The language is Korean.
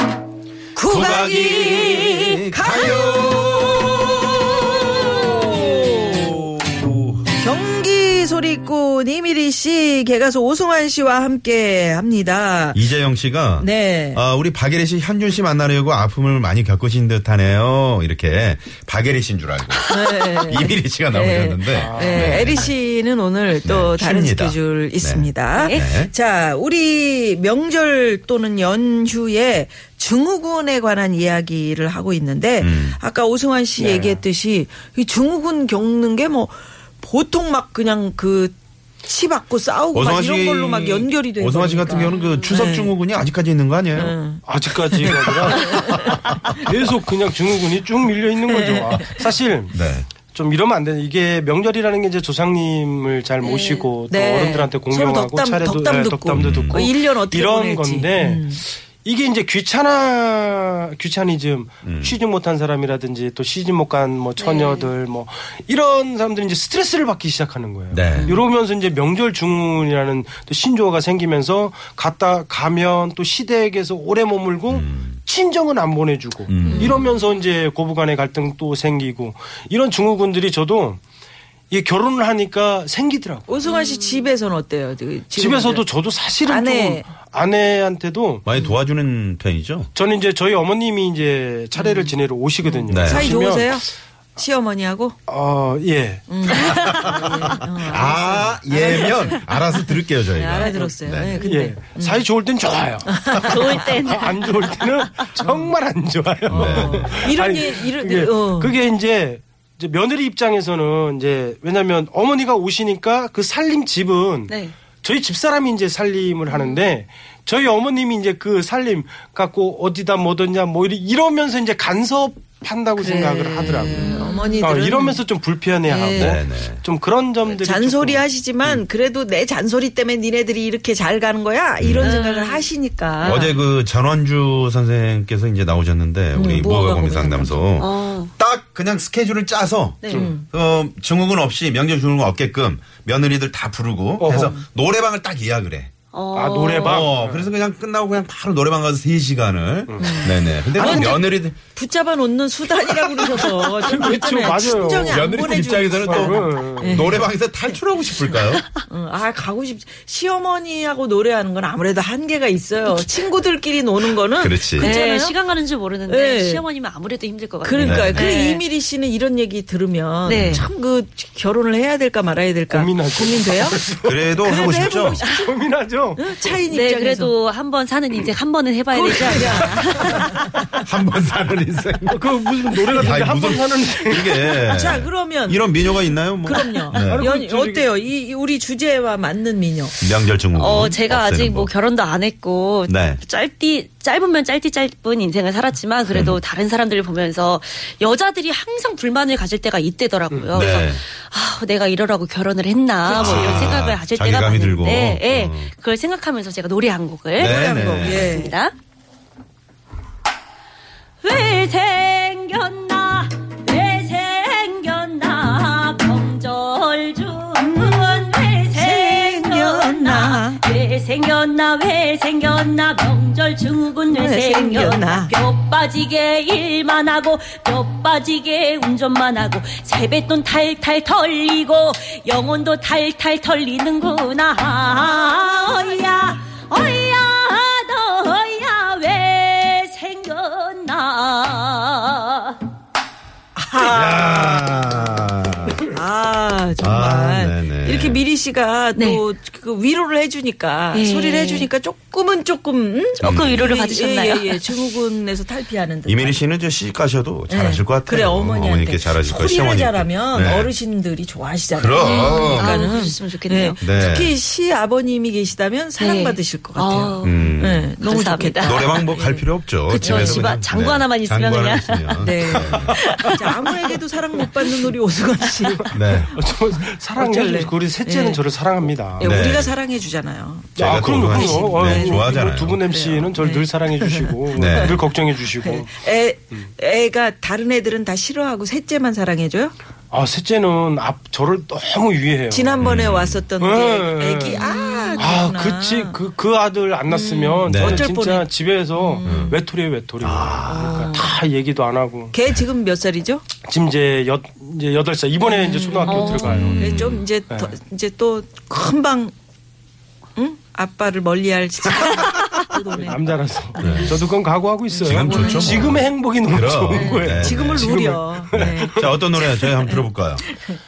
구박이 가요. 경기 소리꾼 이미리 씨, 개가수 오승환 씨와 함께 합니다. 이재영 씨가 네. 아, 우리 박예리 씨, 현준 씨 만나려고 아픔을 많이 겪으신 듯하네요. 이렇게 박예리 씨인 줄 알고 아, 이미리 씨가 나오셨는데 네, 에리 씨는 오늘 또 아, 네, 다른 쉽니다. 스케줄 네. 있습니다. 네. 자, 우리 명절 또는 연휴에 증후군에 관한 이야기를 하고 있는데 음. 아까 오승환 씨 얘기했듯이 이 증후군 겪는 게 뭐 보통 막 그냥 그 치 받고 싸우고 막 오성환 씨 이런 걸로 막 연결이 되는 오성환 씨 같은 경우는 그 추석 네. 증후군이 아직까지 있는 거 아니에요? 아직까지가 아니라 계속 그냥 증후군이 쭉 밀려 있는 거죠. 아, 사실 네. 좀 이러면 안 되는 이게 명절이라는 게 이제 조상님을 잘 모시고 네. 또 어른들한테 서로 공경하고 덕담- 차례도 덕담 예, 듣고. 덕담도 듣고 어, 1년 어떻게 이런 보낼지. 건데 음. 이게 이제 귀찮아 귀차니즘 취직 못한 사람이라든지 또 시집 못 간 네. 뭐 처녀들 뭐 이런 사람들이 이제 스트레스를 받기 시작하는 거예요. 음. 네. 이러면서 이제 명절 중이라는 또 신조어가 생기면서 갔다 가면 또 시댁에서 오래 머물고 친정은 안 보내주고 이러면서 이제 고부간의 갈등 또 생기고 이런 중후군들이 저도 이 결혼을 하니까 생기더라고. 요 오승환 씨 집에서는 어때요? 그 지금 집에서도 저도 사실은 아내. 좀 아내한테도 많이 도와주는 편이죠? 저는 이제 저희 어머님이 이제 차례를 지내러 오시거든요. 네. 사이 오시면, 좋으세요? 음, 시어머니하고? 어, 예. 아, 예면. 알아서 들을게요, 네, 저희가. 알아들었어요. 네. 네, 근데. 예. 사이 좋을 땐 좋아요. 아, 좋을 땐. 안 좋을 때는 정말 안 좋아요. 네. 이런 일, 이런- 그게, 어. 그게 이제, 이제 며느리 입장에서는 이제 왜냐면 어머니가 오시니까 그 살림 집은 네. 저희 집사람이 이제 살림을 하는데 저희 어머님이 이제 그 살림 갖고 어디다 뭐 뒀냐 뭐 이러- 이러면서 이제 간섭한다고 생각을 하더라고요. 그 어머니들은 아, 이러면서 좀 불편해하고 네, 네. 음. 좀 그런 점들이 잔소리 조금- 하시지만 그래도 내 잔소리 때문에 니네들이 이렇게 잘 가는 거야 음. 이런 생각을 하시니까 어제 그 전원주 선생님께서 이제 나오셨는데, 우리 음, 무허가 어. 무허가 고민 고민 상담소. 어, 상담소. 딱 그냥 스케줄을 짜서 네. 음. 어, 증후군 없이 명절 증후군 없게끔 며느리들 다 부르고 어허. 해서 노래방을 딱 예약을 해. 어. 아 노래방. 어, 그래서 그냥 끝나고 그냥 바로 노래방 가서 3시간을. 음. 네네. 근데 그 며느리들, 붙잡아 놓는 수단이라고 그러셔서 좀 그렇죠, 요즘에 맞아요. 친정에 안 며느리들 보내주고 입장에서는 또 어, 노래방에서 탈출하고 싶을까요? 응, 아 가고 싶 시어머니하고 노래하는 건 아무래도 한계가 있어요. 친구들끼리 노는 거는 그렇지. 괜찮아요? 네, 시간 가는 줄 모르는데 네. 시어머님은 아무래도 힘들 것 같아요. 그러니까 요그 네. 이미리 씨는 이런 얘기 들으면 네. 참 그 결혼을 해야 될까 말아야 될까 고민하죠. 돼요 그래도 하고 싶죠? 고민하죠. 차인 네, 입장에서 어, 그래도 한 번 사는 인생 한 번은 해봐야 되지 않나. 한 번 사는 인생. 그 무슨 노래가 아니, 근데 한번 무슨- 사는 이게. 아, 자 그러면 이런 미녀가 있나요? 뭐. 그럼요. 네. 아니, 연- 그 저기- 어때요? 이, 이 우리 주제와 맞는 미녀. 명절 증후군. 어, 제가 아직 뭐 결혼도 안 했고 음, 네. 짧디 짧으면 짧디 짧은 인생을 살았지만 음. 그래도 다른 사람들을 보면서 여자들이 항상 불만을 가질 때가 네. 이때더라고요. 그래서 아, 내가 이러라고 결혼을 했나 뭐 이런 아, 생각을 가질 때가 자괴감이 많은데, 들고. 예, 어. 그걸 생각하면서 제가 노래 한 곡을 네네. 예. 있습니다. 왜 생겼나 왜 생겼나 명절 주문 왜 생겼나 왜 생겼나 왜 생겼나 명절 중후군 왜, 왜 생겼나? 생겼나 뼈 빠지게 일만 하고 뼈 빠지게 운전만 하고 세뱃돈 탈탈 털리고 영혼도 탈탈 털리는구나 어이야 어이야 너야 왜 생겼나 아, 아, 정말. 네네. 이렇게 미리 씨가 네. 또 그 위로를 해주니까, 예. 소리를 해주니까 조금은 조금, 음? 조금 위로를 받으셨나요? 예, 예, 예. 증후군에서 탈피하는 듯. 이민희 씨는 저 시집 가셔도 잘하실 것 같아요. 네. 그래, 어머니한테. 어머니께 잘하실 거예요. 소리를 시어머니께. 잘하면 네. 어르신들이 좋아하시잖아요. 그럼. 아, 그러셨으면 좋겠네요. 네. 네. 특히 시 아버님이 계시다면 사랑받으실 것 같아요. 아우, 음. 네, 너무 감사합니다. 좋겠다. 노래방 뭐 갈 필요 없죠. 그쵸, 집에서 집안 그냥, 네. 장구 하나만 있으면 장구 그냥. 하나 있으면. 네. 자, 아무에게도 사랑 못 받는 우리 오수건 씨. 네. 어, 저 사랑해. 어쩔래? 주- 우리 셋째는 네. 저를 사랑합니다. 예, 네. 우리가 사랑해주잖아요. 저희가 아, 그럼요, 또 그럼요. 네, 아유, 좋아하잖아요. 두 분 MC는 저를 늘 사랑해 주시고, 네. 늘 걱정해 주시고. 애, 애가 다른 애들은 다 싫어하고 셋째만 사랑해줘요? 아, 셋째는 앞, 저를 너무 유해해요. 지난번에 왔었던 음. 게 애기 아, 아, 그렇구나. 그치. 그, 그 아들 안 낳았으면 네. 저는 어쩔 진짜 뻔해. 집에서 외톨이에요, 외톨이. 그러니까 다 얘기도 안 하고. 걔 지금 몇 살이죠? 지금 이제 여, 이제 8살, 이번에 이제 초등학교 음. 들어가요. 그래, 좀 이제 더, 이제 또 금방 응? 아빠를 멀리할 시간도 오네. 남자라서. 저도 그건 각오하고 있어요. 지금 좋죠, 뭐. 지금의 행복이 너무 그럼. 좋은 거예요. 네. 지금을 노려. 네. 자, 어떤 노래 저희 한번 들어볼까요?